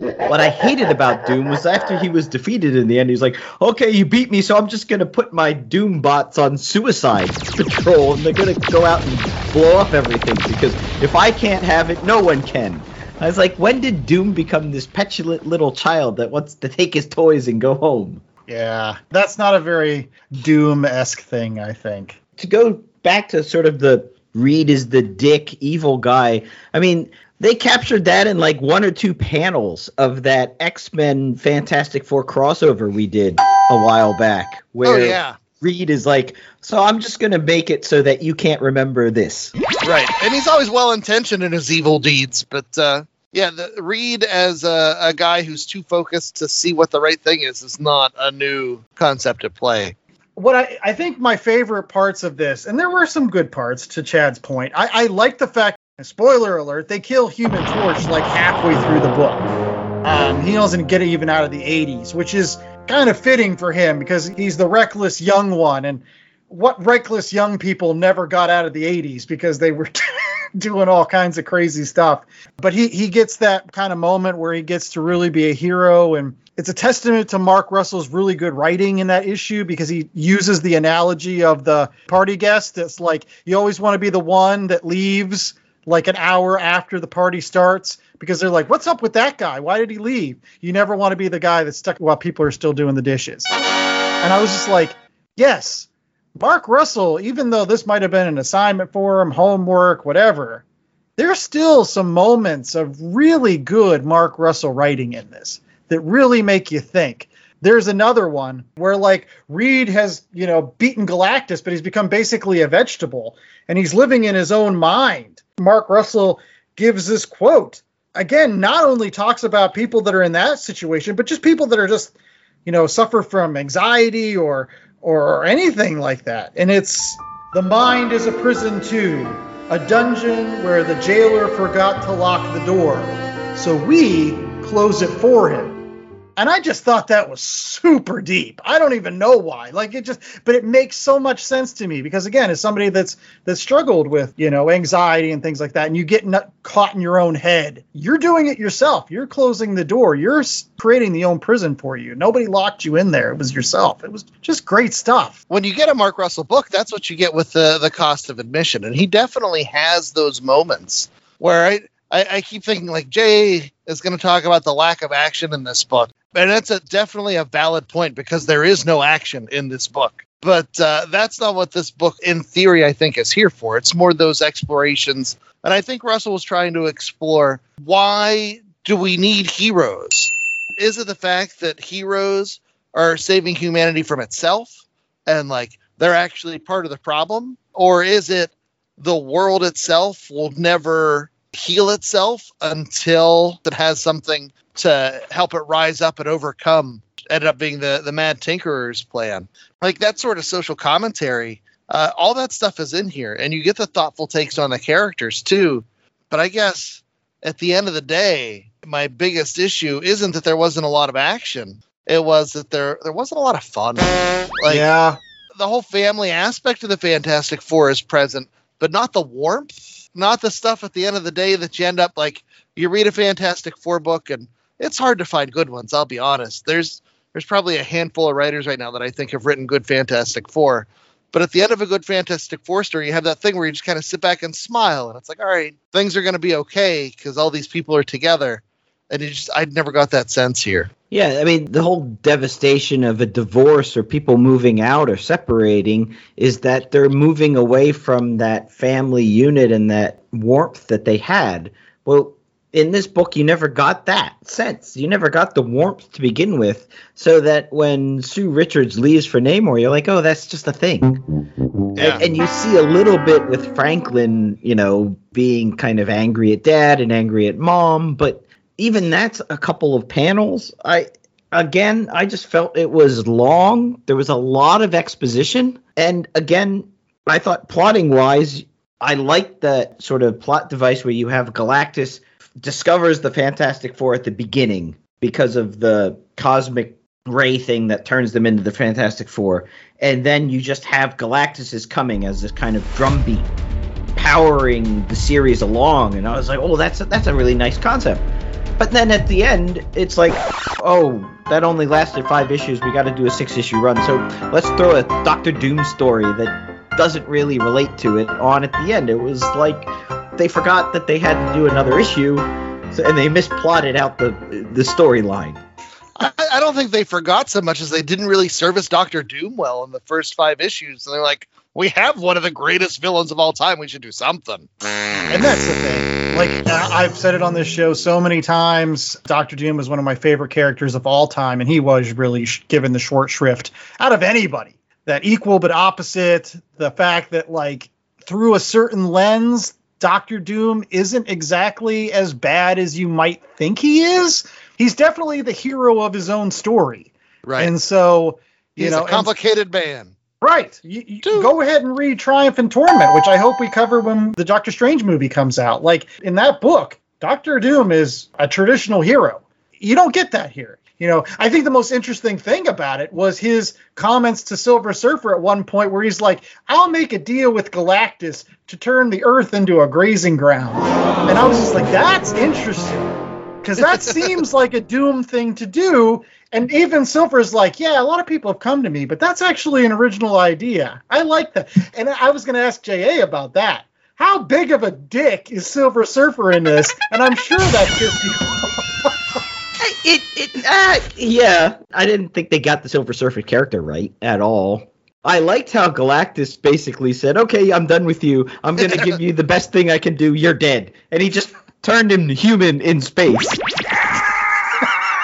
What I hated about Doom was after he was defeated in the end, he was like, "Okay, you beat me, so I'm just gonna put my Doom bots on suicide patrol, and they're gonna go out and blow up everything because if I can't have it, no one can." I was like, when did Doom become this petulant little child that wants to take his toys and go home? Yeah, that's not a very Doom esque thing, I think. to go back to sort of the Reed is the dick evil guy. I mean, they captured that in like one or two panels of that X Men Fantastic Four crossover we did a while back, where Oh yeah. Reed is like, "So I'm just gonna make it so that you can't remember this." Right. And he's always well intentioned in his evil deeds, but uh yeah, the Reed as a, a guy who's too focused to see what the right thing is is not a new concept at play. what I, I think my favorite parts of this, and there were some good parts to Chad's point. I, I like the fact, spoiler alert, they kill Human Torch like halfway through the book. Um, he doesn't get it even out of the 80s, which is kind of fitting for him because he's the reckless young one. And what reckless young people never got out of the 80s because they were doing all kinds of crazy stuff. But he, he gets that kind of moment where he gets to really be a hero and it's a testament to Mark Russell's really good writing in that issue because he uses the analogy of the party guest. It's like you always want to be the one that leaves like an hour after the party starts because they're like, "What's up with that guy? Why did he leave?" You never want to be the guy that's stuck while people are still doing the dishes. And I was just like, "Yes, Mark Russell. Even though this might have been an assignment for him, homework, whatever." There's still some moments of really good Mark Russell writing in this that really make you think. There's another one where like Reed has, you know, beaten Galactus, but he's become basically a vegetable and he's living in his own mind. Mark Russell gives this quote. Again, not only talks about people that are in that situation, but just people that are just, you know, suffer from anxiety or or anything like that. And it's the mind is a prison too, a dungeon where the jailer forgot to lock the door. So we close it for him. And I just thought that was super deep. I don't even know why. Like it just but it makes so much sense to me because again, as somebody that's that's struggled with, you know, anxiety and things like that and you get nut- caught in your own head. You're doing it yourself. You're closing the door. You're creating the own prison for you. Nobody locked you in there. It was yourself. It was just great stuff. When you get a Mark Russell book, that's what you get with the the cost of admission, and he definitely has those moments where I I, I keep thinking like Jay is going to talk about the lack of action in this book, and that's a, definitely a valid point because there is no action in this book. But uh, that's not what this book, in theory, I think is here for. It's more those explorations, and I think Russell was trying to explore why do we need heroes? Is it the fact that heroes are saving humanity from itself and like they're actually part of the problem? Or is it the world itself will never heal itself until it has something to help it rise up and overcome? Ended up being the, the Mad Tinkerer's plan. Like that sort of social commentary, uh, all that stuff is in here. And you get the thoughtful takes on the characters too. But I guess at the end of the day, my biggest issue isn't that there wasn't a lot of action. It was that there there wasn't a lot of fun. Like yeah. the whole family aspect of the Fantastic Four is present, but not the warmth, not the stuff at the end of the day that you end up like you read a Fantastic Four book and it's hard to find good ones, I'll be honest. There's there's probably a handful of writers right now that I think have written good Fantastic Four. But at the end of a good Fantastic Four story, you have that thing where you just kind of sit back and smile, and it's like, all right, things are going to be okay because all these people are together. And you just, I never got that sense here. Yeah, I mean, the whole devastation of a divorce or people moving out or separating is that they're moving away from that family unit and that warmth that they had. Well, in this book, you never got that sense. You never got the warmth to begin with, so that when Sue Richards leaves for Namor, you're like, oh, that's just a thing. Yeah. And, and you see a little bit with Franklin, you know, being kind of angry at dad and angry at mom, but even that's a couple of panels. I again, I just felt it was long. There was a lot of exposition, and again, I thought plotting wise, I like that sort of plot device where you have Galactus discovers the Fantastic Four at the beginning because of the cosmic ray thing that turns them into the Fantastic Four, and then you just have Galactus is coming as this kind of drumbeat powering the series along, and I was like, oh, that's a, that's a really nice concept. But then at the end, it's like, oh, that only lasted five issues. We got to do a six issue run. So let's throw a Doctor Doom story that doesn't really relate to it on at the end. It was like they forgot that they had to do another issue, so, and they misplotted out the the storyline. I, I don't think they forgot so much as they didn't really service Doctor Doom well in the first five issues. And they're like, we have one of the greatest villains of all time. We should do something. And that's the thing. Like I- I've said it on this show so many times. Doctor Doom is one of my favorite characters of all time, and he was really given the short shrift out of anybody. That equal but opposite. The fact that like through a certain lens, Doctor Doom isn't exactly as bad as you might think he is. He's definitely the hero of his own story, Right. and so you He's know, a and- complicated man. Right. You, you go ahead and read Triumph and Torment, which I hope we cover when the Doctor Strange movie comes out. Like in that book, Doctor Doom is a traditional hero. You don't get that here. You know, I think the most interesting thing about it was his comments to Silver Surfer at one point where he's like, I'll make a deal with Galactus to turn the Earth into a grazing ground. And I was just like, that's interesting. Because that seems like a Doom thing to do. And even Silver's like, yeah, a lot of people have come to me, but that's actually an original idea. I like that. And I was going to ask JA about that. How big of a dick is Silver Surfer in this? And I'm sure that pissed you off. It, uh, yeah. I didn't think they got the Silver Surfer character right at all. I liked how Galactus basically said, "Okay, I'm done with you. I'm gonna give you the best thing I can do. You're dead," and he just turned him human in space.